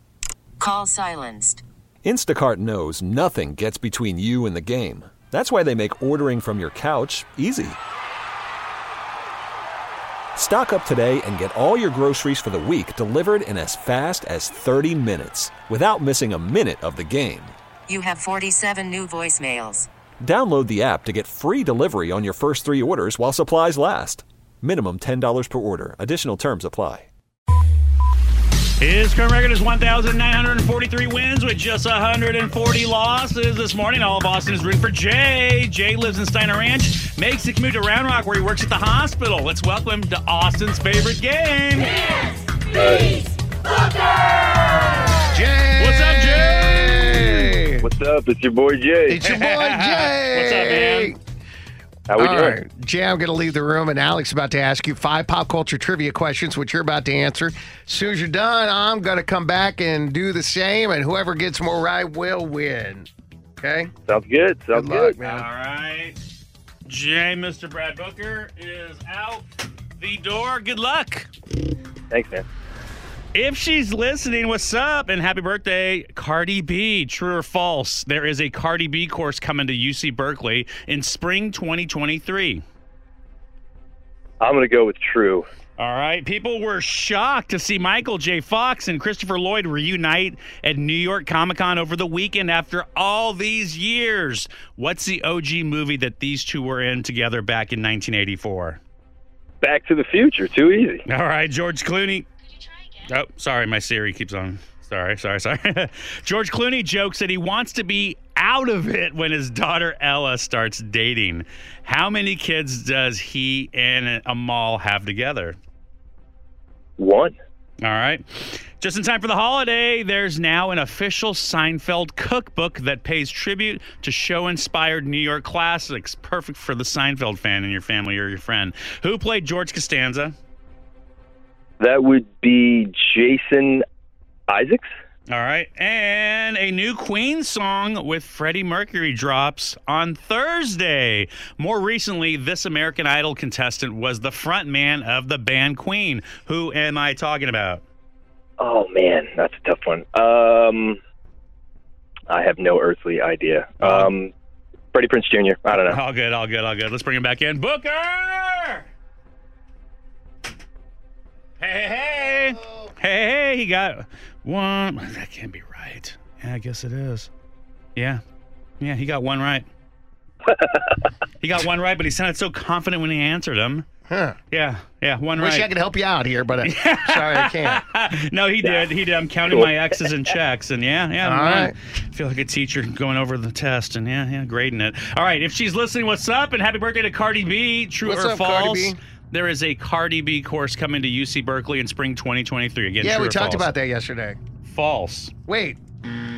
Call silenced. Instacart knows nothing gets between you and the game. That's why they make ordering from your couch easy. Stock up today and get all your groceries for the week delivered in as fast as 30 minutes without missing a minute of the game. You have 47 new voicemails. Download the app to get free delivery on your first three orders while supplies last. Minimum $10 per order. Additional terms apply. His current record is 1,943 wins with just 140 losses. This morning, all of Austin is rooting for Jay. Jay lives in Steiner Ranch, makes the commute to Round Rock where he works at the hospital. Let's welcome him to Austin's favorite game. Jay! What's up, Jay? What's up? It's your boy Jay. It's your boy Jay. What's up, man? How All we doing? right, Jay, I'm going to leave the room, and Alex is about to ask you five pop culture trivia questions, which you're about to answer. As soon as you're done, I'm going to come back and do the same, and whoever gets more right will win. Okay? Sounds good. Sounds Good luck, All man. right. Jay, Mr. Brad Booker is out the door. Good luck. Thanks, man. If she's listening, what's up? And happy birthday, Cardi B. True or false? There is a Cardi B course coming to UC Berkeley in spring 2023. I'm gonna go with True. All right. People were shocked to see Michael J. Fox and Christopher Lloyd reunite at New York Comic Con over the weekend after all these years. What's the OG movie that these two were in together back in 1984? Back to the Future. Too easy. All right, George Clooney. Oh, sorry, my Siri keeps on. Sorry, sorry, sorry. George Clooney jokes that he wants to be out of it when his daughter Ella starts dating. How many kids does he and Amal have together? One. All right. Just in time for the holiday, there's now an official Seinfeld cookbook that pays tribute to show inspired New York classics. Perfect for the Seinfeld fan in your family or your friend. Who played George Costanza? That would be Jason Isaacs. All right. And a new Queen song with Freddie Mercury drops on Thursday. More recently, this American Idol contestant was the front man of the band Queen. Who am I talking about? Oh man, that's a tough one. Um, I have no earthly idea. Um, Freddie Prince Jr. I don't know. All good, all good, all good. Let's bring him back in. Booker! Hey, hey, hey. Hey, hey, he got one. That can't be right. Yeah, I guess it is. Yeah. Yeah, he got one right. he got one right, but he sounded so confident when he answered him. Huh. Yeah, yeah, one Wish I right. could help you out here, but I, sorry I can't. no, he did. He did. I'm counting my X's and checks, and yeah, yeah. All I'm right. I feel like a teacher going over the test, and yeah, yeah, grading it. All right. If she's listening, what's up? And happy birthday to Cardi B. True What's or up, false? Cardi B? There is a Cardi B course coming to UC Berkeley in spring 2023. Again, Yeah, true we or talked false? about that yesterday. false. Wait.